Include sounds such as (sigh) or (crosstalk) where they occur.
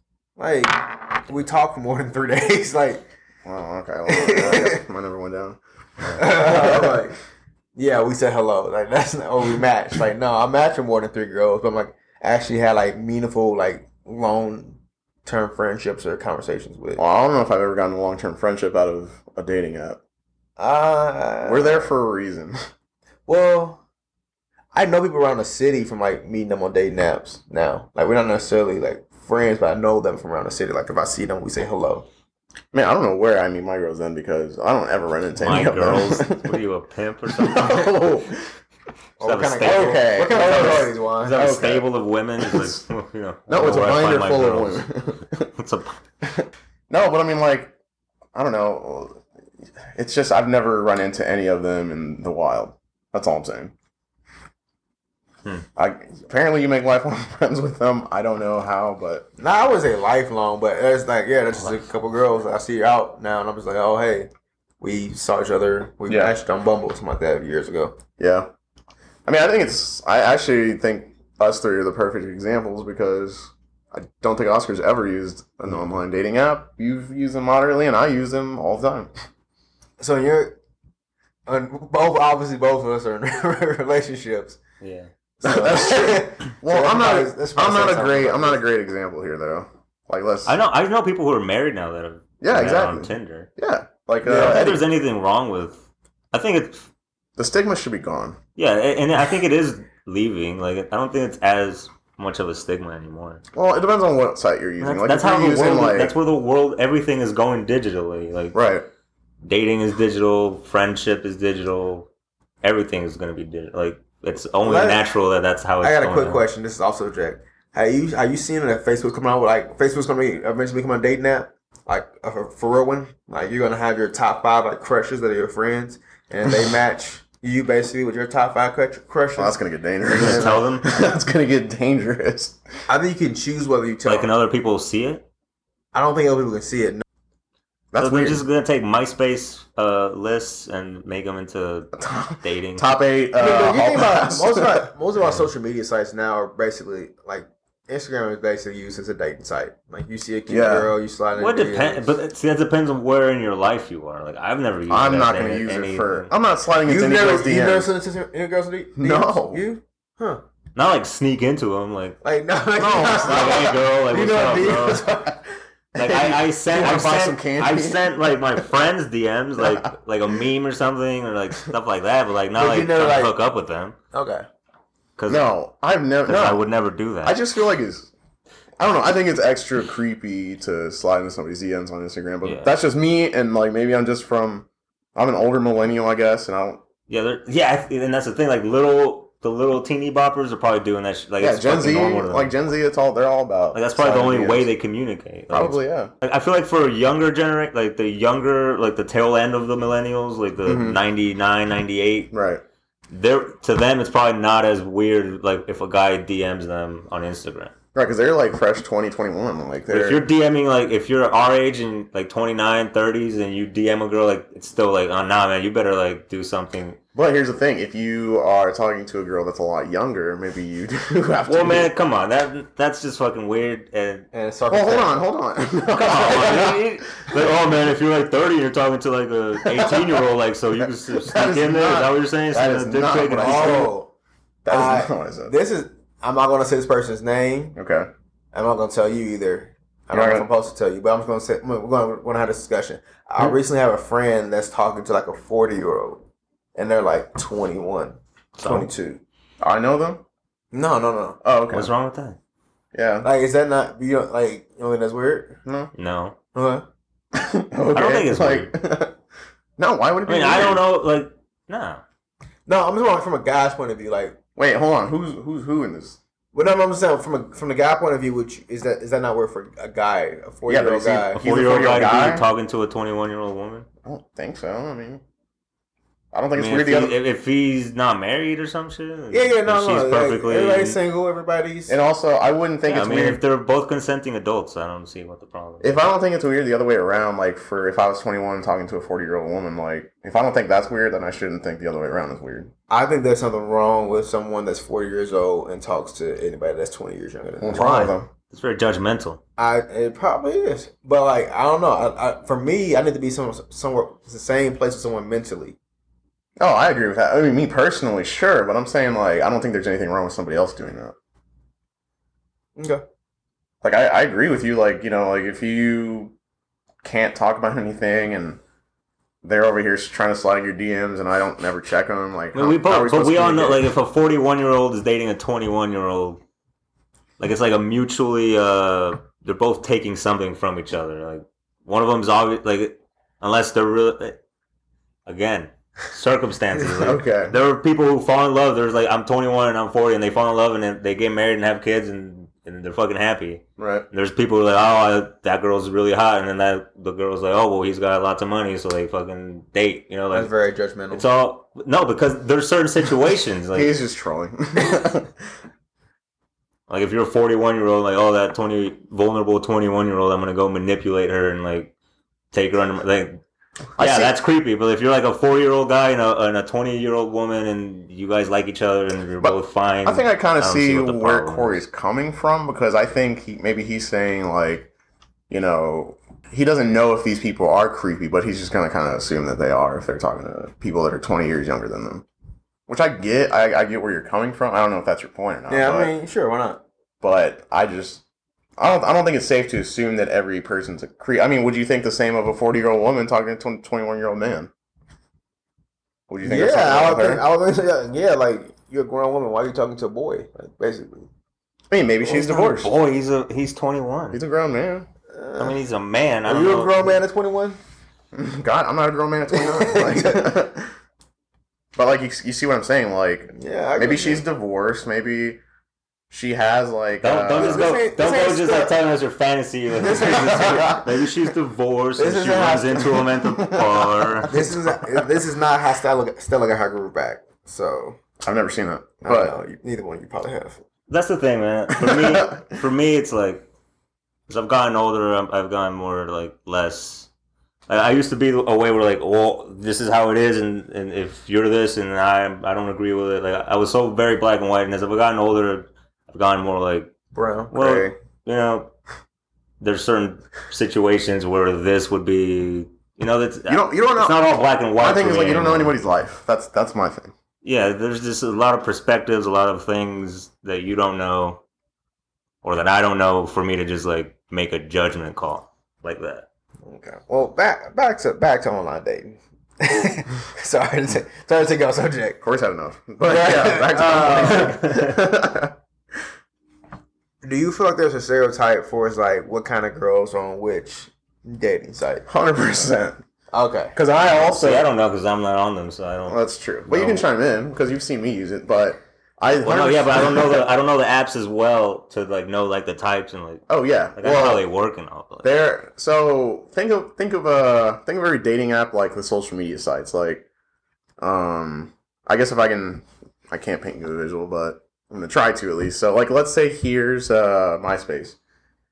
like we talked for more than three (laughs) days. Like, Oh, okay. Well, yeah, I (laughs) guess my number went down. like, yeah, we said hello. Like that's not oh we matched. Like no, I matched with more than three girls, but I'm like I actually had like meaningful like long term friendships or conversations with. Well, I don't know if I've ever gotten a long term friendship out of a dating app. Uh, We're there for a reason. (laughs) Well, I know people around the city from like meeting them on dating apps now. Like we're not necessarily like friends, but I know them from around the city. Like if I see them, we say hello. Man, I don't know where I meet my girls then because I don't ever run into My any of (laughs) girls, them. what are you a pimp or something? (laughs) no. Is that a kind of stable? Okay. What kind of Okay. girls are these, Juan? Is that a Okay. stable of women? It's like, (laughs) you know, No, it's a where I find binder my full girls. of women. (laughs) It's a no, but I mean, like, I don't know. It's just I've never run into any of them in the wild. That's all I'm saying. Hmm. I, apparently, you make lifelong (laughs) friends with them. I don't know how, but Nah, I would say lifelong, but it's like yeah, there's just a couple girls I see out now, and I'm just like, oh hey, we saw each other. We Yeah. matched on Bumble something like that years ago. Yeah. I mean, I think it's. I actually think us three are the perfect examples because I don't think Oscar's ever used an online dating app. You've used them moderately, and I use them all the time. So you're, and both obviously both of us are in (laughs) relationships. yeah. So, That's (laughs) true. Well, I'm not. That's I'm not a great. I'm not a great example here, though. Like, let's. I know. I know people who are married now that have Yeah, met exactly. on Tinder. Yeah, like uh, I don't think Eddie, there's anything wrong with. I think it's the stigma should be gone. yeah, a- and I think it is leaving. Like I don't think it's as much of a stigma anymore. Well, it depends on what site you're using. That's, like, that's if how you're the using world. like that's where the world. Everything is going digitally. Like right. dating is digital. Friendship is digital. Everything is going to be digital. Like it's only Let- natural that that's how it's I got a going quick now. question. This is also Jack. Have you are you seeing that Facebook coming out with like Facebook's gonna be eventually become a dating app? Like a for- for real one? Like you're gonna have your top five like crushes that are your friends and (laughs) they match you basically with your top five crush- crushes. Well, that's gonna get You just dangerous. tell them. (laughs) that's gonna get dangerous. I think you can choose whether you tell Like, and other people will see it. I don't think other people can see it. No. That's so they're weird. just gonna take MySpace uh, lists and make them into (laughs) top, dating. top eight. Uh, you think Hall about Pass. (laughs) most of (laughs) our most of our social media sites now are basically like Instagram is basically used as a dating site. Like you see a cute Yeah. girl, you slide in. What her depends? DMs. But it- see, that depends on where in your life you are. Like, I've never used. I'm that not thing going to in use it anything. for. I'm not sliding into You've any girl's never, you've never DMs. seen this in a girl's D- DMs? No. You? Huh. Not like sneak into them. (laughs) Like, Like, no. (laughs) Like, it's like, hey girl, like You what's know up, bro? what Like I, I sent, (laughs) You wanna I buy sent, some candy? I sent like my friends DMs, (laughs) like like a meme or something, or like stuff like that. But like not But you like know, trying like- to hook up with them Okay. because (laughs) No, I've never. No, I I, would never do that. just feel like it's. I don't know. I think it's extra creepy to slide into somebody's DMs on Instagram, but Yeah. that's just me. And like maybe I'm just from. I'm an older millennial, I guess, and I don't. yeah, they're- yeah, and that's the thing. Like little, the little teeny boppers are probably doing that. Sh- like yeah, it's Gen fucking Z, normal to them. like Gen Z, it's all they're all about. Like, that's probably the sliding only DMs. way they communicate. Like, Probably yeah. Like, I feel like for a younger generation, like the younger, like the tail end of the millennials, like the Mhm. ninety nine, ninety eight, 99, 98, Right. they're, to them, it's probably not as weird, like, if a guy DMs them on Instagram. Right, because they're like fresh 20, 21. But Like they're. if you're DMing, like, if you're our age and, like, 29, 30s, and you DM a girl, like, it's still like, oh, nah, man, you better, like, do something. but here's the thing: if you are talking to a girl that's a lot younger, maybe you (laughs) do have to. Well, man, come on. that That's just fucking weird. And, (laughs) And it's Well, hold on, hold (laughs) on. come on, (laughs) man. Like, oh, man, if you're, like, 30, you're talking to, like, a 18 year old, like, so you can sneak That is in there. Is not- that what you're saying? that Send is a dick not pic what and- I said. Oh, That is I- not what I said. this is. I'm not gonna say this person's name. Okay. I'm not gonna tell you either. I don't know if I'm supposed to tell you, but I'm just gonna say we're gonna, we're gonna have this discussion. I recently have a friend that's talking to like a 40 year old, and they're like 21, So, 22. I know them. No, no, no. Oh, okay. What's wrong with that? Yeah. Like, is that not you? Don't, like, you don't think that's weird? Uh-huh. No. No. Huh? (laughs) okay. think it's (laughs) no, why would it I be? mean, I weird? don't know, like, nah. No, I'm just talking from a guy's point of view. Like, Wait, hold on. Who's who's who in this? But no, I'm saying from a, from the guy point of view, which is that is that not word for a guy, a four year but old is he- guy? A He's a four year old 40-year-old guy guy? talking to a 21 year old woman? I don't think so. I mean, I don't I mean, think it's weird. if, The other, he, if if he's not married or some shit, like, Yeah, yeah, no, she's no. like, perfectly. everybody's single. Everybody's. and also, I wouldn't think Yeah, I it's mean, weird. if they're both consenting adults, I don't see what the problem. is. If I don't think it's weird the other way around, like for if I was 21 and talking to a 40 year old woman, like if I don't think that's weird, then I shouldn't think the other way around is weird. I think there's something wrong with someone that's 40 years old and talks to anybody that's 20 years younger than them. What's wrong with them? It's very judgmental. I it probably is, but like I don't know. I, I, for me, I need to be some somewhere it's the same place as someone mentally. Oh, I agree with that. I mean, me personally, sure, but I'm saying like I don't think there's anything wrong with somebody else doing that. Okay. Like I, I agree with you. Like you know, like if you can't talk about (laughs) anything and they're over here trying to slide in your DMs and I don't never check them, like I mean, we how- how both, are but supposed we to all know, communicate? like, if a 41 year old is dating a 21 year old, like, it's like a mutually, uh, they're both taking something from each other. Like, one of them's obvious, like, unless they're real, eh, (laughs) again, circumstances. (laughs) Like, okay. There are people who fall in love. There's like, I'm 21 and I'm 40, and they fall in love and then they get married and have kids and, and they're fucking happy. Right. And there's people who are like, oh, I, that girl's really hot, and then that the girl's like, oh, well, he's got lots of money, so they fucking date. You know, like, That's very judgmental. it's all no, because there's certain situations (laughs) like He's (laughs) just trolling. like if you're a 41 year old, like oh that 20 vulnerable 21 year old, I'm gonna go manipulate her and like take her under my, like I yeah see- that's creepy. But if you're like a four year old guy and a and a 20 year old woman and you guys like each other and you're But both fine, I think I kind I of don't see, see what the where problem is. Corey's coming from because I think he, maybe he's saying like, you know, he doesn't know if these people are creepy, but he's just gonna kind of assume that they are if they're talking to people that are twenty years younger than them. Which I get, I, I get where you're coming from. I don't know if that's your point or not. yeah, but, I mean, sure, why not? but I just. I don't, I don't think it's safe to assume that every person's a creep. I mean, would you think the same of a 40 year old woman talking to a 21 year old man? Would you think Yeah, that's I something would, wrong think, with her? I would think, yeah, yeah, like you're a grown woman. Why are you talking to a boy? Like basically, I mean, maybe she's He's not a divorced. Boy, he's a he's 21. He's a grown man. (laughs) Uh, I mean, he's a man. I are don't you know. a grown man at 21? God, I'm not a grown man at (laughs) 29. (laughs) Like, but like, you, you see what I'm saying? Like, Yeah, I maybe agree. (laughs) she's (laughs) divorced. Maybe she has like. Don't, don't uh, just go. This ain't- Don't this go ain't just like stuff. telling us your fantasy. Like, This (laughs) ain't- maybe she's divorced This and she isn't runs (laughs) how- into him at the bar. This is this is not how Stella, Stella got her group back. So, I've never seen that. I don't know, But you- neither one you probably have. That's the thing, man. For (laughs) me, for me, it's like as I've gotten older, I'm- I've gotten more like less. I I used to be a way where like, well, this is how it is, and, and if you're this and I I don't agree with it, like I was so very black and white, and as I've gotten older, I've gotten more like Brown, Well, gray. you know, there's certain situations where this would be, you know, that's you don't. You don't it's know. not all black and white. My thing for is me like you don't know anymore. anybody's life. That's that's my thing. Yeah, there's just a lot of perspectives, a lot of things that you don't know, or that I don't know, for me to just like make a judgment call like that. Okay. Well, back back to back to online dating. (laughs) sorry, to take, sorry to take you off Of subject. course, I had enough. But (laughs) Right. (laughs) yeah, back to Um, Do you feel like there's a stereotype for is like what kind of girls on which dating site? hundred percent. Okay. Because I (laughs) also So I don't know because I'm not on them, so I don't. That's true. But you can chime in because you've seen me use it. But I Well, no, yeah, but I don't know the I don't know the apps as well to like know like the types and like (laughs) oh yeah. like I know how Well, they work and all. But, like, There. So think of think of uh think of every dating app like the social media sites. Like, um, I guess if I can, I can't paint you a visual, but I'm gonna try to at least. So like, let's say here's uh MySpace,